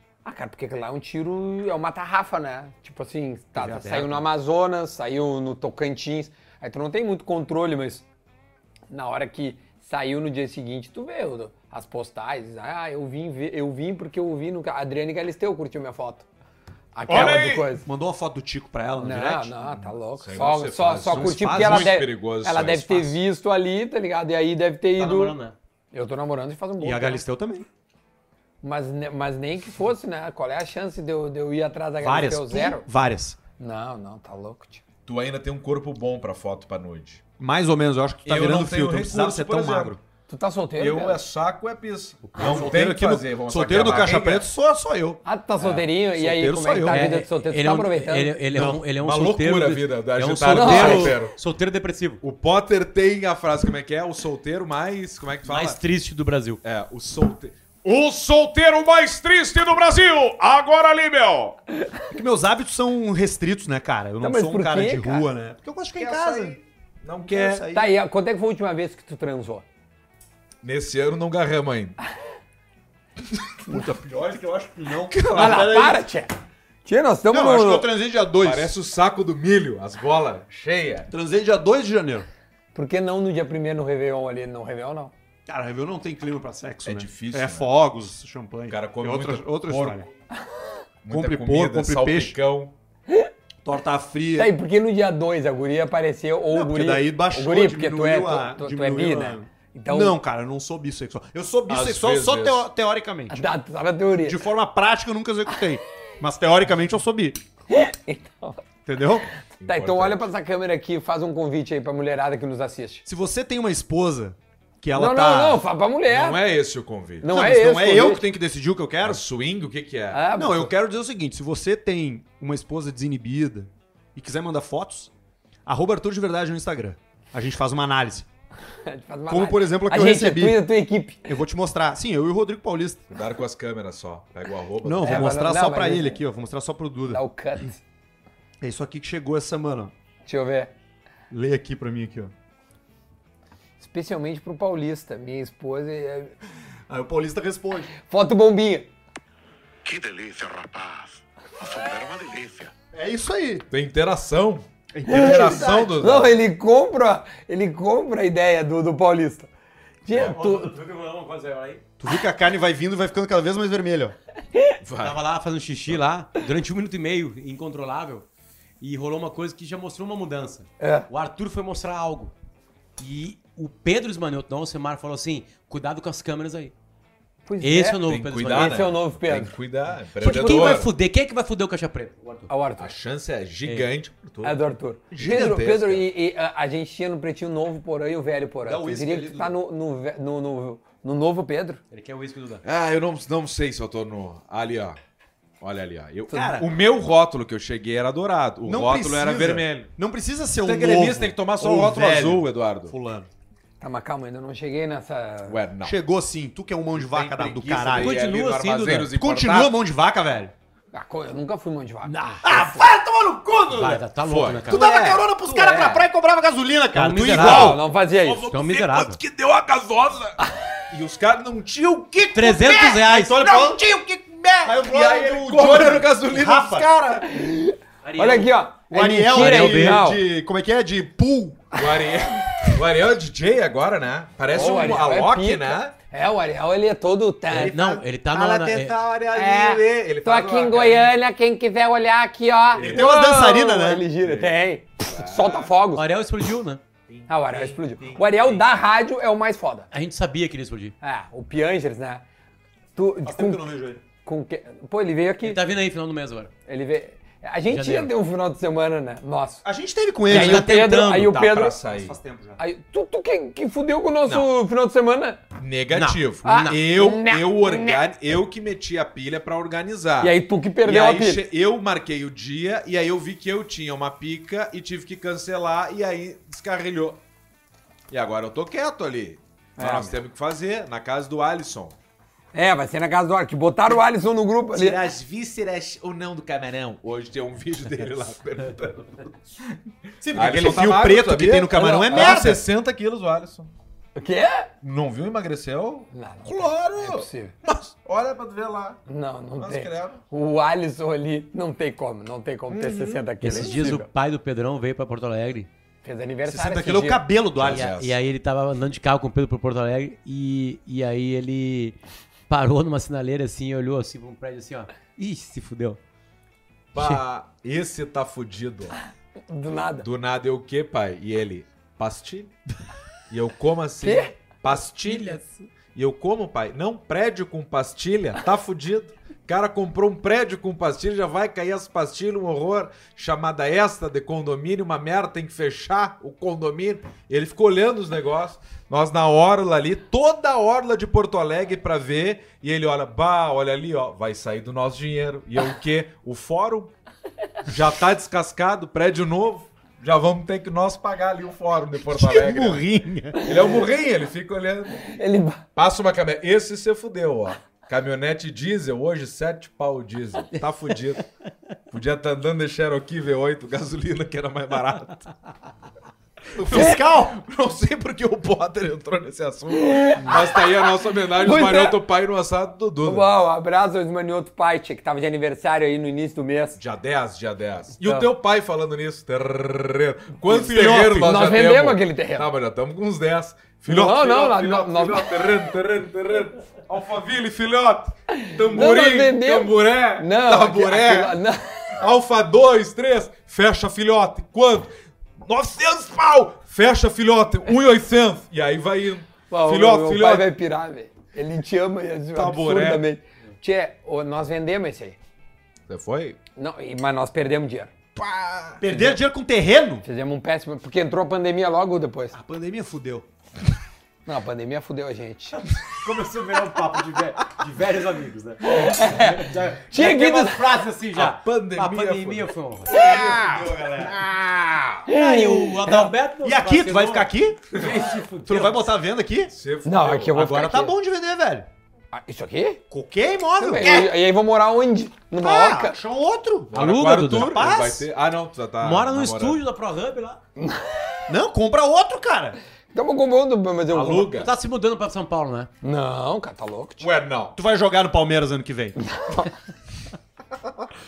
Ah, cara, porque lá é um tiro, é uma tarrafa, né? Tipo assim, tá, Teve saiu aberto. no Amazonas, saiu no Tocantins. Aí tu não tem muito controle, mas na hora que saiu no dia seguinte, tu vê o- as postais. Ah, eu vim, ver- eu vim porque eu vi no. ca- Adriane Galisteu curtiu minha foto. Aquela Olha aí! do coisa. Mandou uma foto do Tico pra ela no Não, direct? não, tá louco. aí Só, você só, faz, só não se curtir faz, porque ela muito deve, perigoso ela isso aí, deve se ter faz. visto ali, tá ligado? E aí deve ter Tá ido. namorando, né? Eu tô namorando e faz um bom E a tempo. Galisteu também. Mas, ne- mas nem que fosse, né? Qual é a chance de eu, de eu ir atrás da Várias. Galisteu zero? Várias. Não, não, tá louco, tio. Tu ainda tem um corpo bom pra foto pra noite. Mais ou menos, eu acho que tu tá Eu virando não tenho filtro. Não precisava recurso, ser por tão exemplo. magro. Tu tá solteiro? Eu Pedro? é saco, é pizza. Não tem Solteiro o que aqui no- fazer. vamos É solteiro sacar do a Caixa barriga. Preta só, só eu. Ah, tu tá solteirinho? e aí, É, solteiro como sou é que eu. tá a É, vida de solteiro? ele Tu tá é um- aproveitando? Ele, ele é um, ele é um Uma solteiro. loucura a de- vida da é um agitada solteiro, do solteiro. solteiro. depressivo. O Potter tem a frase, como é que é? O solteiro mais. Como é que tu fala? Mais triste do Brasil. É, o solteiro. O solteiro mais triste do Brasil! Agora ali, meu! Porque É meus hábitos são restritos, né, cara? Eu não, Tá, mas sou um por cara quê, de cara? rua, né? Porque eu gosto de ficar em Quer casa. sair? Não Quero quer. sair. Tá aí, ó, quando é que foi a última vez que tu transou? Nesse ano não garramos ainda. Puta, pior é que eu acho que não. Vai lá, para, tchê. Tchê, nós estamos Ah, Não, acho que eu no... transei dia 2. Parece o saco do milho, as bolas cheias. Transei dia 2 de janeiro. Por que não no dia primeiro no Réveillon ali? No Réveillon, não. Cara, Réveillon não tem clima pra sexo, É né? difícil, É né? fogos, champanhe. O cara come É outra, muito outra porco. história. Muita Compre comida, porco, compre peixe. salpicão. Torta fria. Tá aí, por que no dia 2 a guria apareceu ou Não, o porque guri... daí baixou, o guri, porque tu é, diminuiu a- tu, tu, tu é bi, diminuiu a- né? Então, Não, cara, eu não sou bissexual. Eu sou bissexual Às só vezes. teo- teoricamente. tá, tá na teoria. De forma prática, eu nunca executei. Mas teoricamente, eu sou bi. Então- Entendeu? Tá, então olha pra essa câmera aqui, faz um convite aí pra mulherada que nos assiste. Se você tem uma esposa que ela não, tá... não, não, fala pra mulher. Não é esse o convite. Não, Não, é mas esse. não é eu que tenho que decidir o que eu Era quero. swing, o que que é? Ah, Não, eu quero dizer o seguinte: se você tem uma esposa desinibida e quiser mandar fotos, arroba Arthur de Verdade no Instagram. A gente faz uma análise. Como, por exemplo, a que eu recebi. A gente é tua, tua equipe. Eu vou te mostrar. Sim, eu e o Rodrigo Paulista. Cuidado com as câmeras só. Pega o arroba. Não, vou mas não, mostrar só mas pra isso- é. ele aqui, ó. Vou mostrar só pro Dá Duda. o cut. É isso aqui que chegou essa semana, ó. Deixa eu ver. Lê aqui pra mim aqui, ó. Especialmente pro Paulista, minha esposa. é- Aí o Paulista responde. Foto bombinha. Que delícia, rapaz. Nossa, mulher é uma delícia. É isso aí. É Tem interação. É Interação do. Não, ele compra, ele compra a ideia do, do Paulista. Tchê, tu- Tu viu que a carne vai vindo e vai ficando cada vez mais vermelha, ó. Vai. Tava lá fazendo xixi lá, durante um minuto e meio, incontrolável. E rolou uma coisa que já mostrou uma mudança. É. O Arthur foi mostrar algo. E o Pedro Esmanioto, não, o Semar, falou assim: cuidado com as câmeras aí. Pois Esse é, é. o novo Tem que Pedro cuidar, né? Esmanioto. Esse é o novo Tem que Pedro. cuidar. Porque quem vai Empreendedor. fuder? Quem é que vai fuder o Caixa Preta? O Arthur. Ah, o A Arthur. chance é gigante. por tudo. É do Arthur. Pedro, Gigantesca. Pedro e, e a, a gente tinha no pretinho novo porã e o velho porã. Dá Tu o uísque diria ali que tu do- tá no, no, ve- no, no, no novo Pedro? Ele quer o uísque do Dan. Ah, eu não, não sei se eu tô no. Ali, ó. Olha ali, ó. Eu- Cara- o meu rótulo que eu cheguei era dourado. O Não rótulo precisa. era vermelho. Não precisa ser um Você é novo. gremista, tem que tomar só o ou rótulo velho. azul, Eduardo. Fulano. Tá, mas calma, ainda não cheguei nessa. Ué, não. Chegou sim. Tu que é um mão de vaca da- do preguiça caralho. dele ali Continua no assim, Armazém Duda. dos Continua Importados. mão de vaca, velho. Ah, co- eu nunca fui mão de vaca. Ah, vai tomar no cu, Duda! Vai, tá, tá louco, né, Tu cara? dava carona pros caras É. pra praia e cobrava gasolina, cara. um Tu miserável. Não, igual. não fazia isso. Tu é um miserável. que deu a gasosa? e os caras não tinham o que 300 reais. Então ele falou, tinham o que comer. Aí o e aí brother ele do cobrou Johnny- no gasolina dos Rafa. caras. Olha aqui, ó. O Ariel, mentira, Ariel é ilegal. de, de- Como é que é? De pool. O Ariel, o Ariel é DJ agora, né? Parece Ô, o um Ariel é Alok, pica. né? É, o Ariel, ele é todo... Tá, Não, ele tá Fala na. na é, tesoura É, ali, ele tô faz aqui uma em cara- Goiânia, quem quiser olhar aqui, ó. Ele tem umas dançarinas, né? Ele gira, tem. Solta fogos. o Ariel explodiu, né? Ah, o Ariel explodiu. O Ariel da rádio é o mais foda. A gente sabia que ele ia explodir. É, o Piangers, né? Tu, com, vejo ele. com que- Pô, ele veio aqui. Ele tá vindo aí, final do mês agora. Ele veio... A gente ia Janeiro. ter um final de semana, né? Nossa. A gente teve com E ele, né? aí Aí tá o Pedro... tentando, Aí o Dá Pedro... pra sair. Faz tempo já. Aí, tu tu que, que fudeu com o nosso final de semana. Negativo. Não. Ah, Eu, não. eu, organ... eu que meti a pilha pra organizar. E aí tu que Ah. E perdeu aí a pilha. che- eu marquei o dia e aí eu vi que eu tinha uma pica e tive que cancelar e aí descarrilhou. E agora eu tô quieto ali. Mas nós temos que fazer na casa do Alisson. É, vai ser na casa do Alisson. que Botaram o Alisson no grupo ali. as vísceras ou não do camarão? Hoje tem um vídeo dele lá perguntando. Sim, Ah, porque aquele ele tá fio magro, preto que sabia? tem no camarão é Ah, merda. 60 quilos o Alisson. O quê? Não viu? Emagreceu? Não, não Claro! é possível. Mas olha pra tu ver lá. Não, não Nossa, tem. credo. Uhum. O Alisson ali não tem como, não tem como ter 60 quilos. Esses dias o pai do Pedrão veio pra Porto Alegre. Fez aniversário. 60 esse quilos é o dia. cabelo do E, Alisson. a- e aí ele tava andando de carro com o Pedro pro Porto Alegre e, e aí ele parou numa sinaleira assim, e olhou assim pra um prédio assim, ó. Ih, se fudeu. Bah, esse tá fudido. Do nada. Do nada eu o quê, pai? E ele, pastilha. E eu como assim? Quê? Pastilhas. E eu como, pai? Não, prédio com pastilha, tá fudido. O cara comprou um prédio com pastilha, já vai cair as pastilhas, um horror. Chamada esta de condomínio, uma merda, tem que fechar o condomínio. Ele ficou olhando os negócios. Nós na orla ali, toda a orla de Porto Alegre pra ver. E ele olha, bah, olha ali, ó, vai sair do nosso dinheiro. E eu o quê? O fórum? Já tá descascado, prédio novo. Já vamos ter que nós pagar ali o fórum de Porto Alegre. Burrinha. Ele é um burrinho, ele fica olhando. Ele... Passa uma caminhonete. Esse você fudeu, ó. Caminhonete diesel, hoje 7 pau o diesel. Tá fudido. Podia estar andando de Cherokee V8, gasolina que era mais barato. O fiscal? Não sei porque o Potter entrou nesse assunto, mas tá aí a nossa homenagem ao Pois é. Marioto Pai no assado do Duda. Uau, abraço ao Ismanioto Paite, que tava de aniversário aí no início do mês. Dia 10, dia 10. E Tá. o teu pai falando nisso. Terreiro. Quantos Filhote. terreiros nós, Nós já vendemos temos? aquele terreno. Não, mas já estamos com uns 10. Não, não, nós- filhote, nós- filhote, terreno, terreno, terreno. Alfaville, filhote. Não, nós Tamborim, vendemos. tamburé, Não, taburé. aquilo- não. Alfa 2, 3. Fecha, filhote. Quanto? 900 pau. Fecha, filhote. 1,800. E aí vai indo. Uau, filhote, meu pai filhote. vai pirar, velho. Ele te ama assim, Taboré. absurdamente. Tchê, ô, nós vendemos esse aí. Você foi? Não, e- mas nós perdemos dinheiro. Perderam dinheiro com terreno? Fizemos um péssimo, porque entrou a pandemia logo depois. A pandemia fudeu. Não, a pandemia fudeu a gente. Começou a virar um papo de, vé- de velhos amigos, né? Tinha Tinha que- que umas frases assim já. A pandemia foi um horror. Ah, e o Adalberto... É. E aqui, tu vai ficar aqui? Se Tu não fudeu. vai botar venda aqui? Você foi. Não, aqui eu vou Agora ficar tá aqui. bom de vender, velho. Ah, isso aqui? Qualquer imóvel. E, Quer? e aí vou morar onde? Numa Ah, orca? acha um outro. Aluga, Dudu. Rapaz. Vai ter... Ah, não, tu já tá. Mora no namorando. estúdio da ProHub lá. Não, compra outro, cara. Estamos comprando, mas eu vou. Tu Aluga. tá se mudando pra São Paulo, né? Não, cara, tá louco. tio. Ué, não. Tu vai jogar no Palmeiras ano que vem. Tá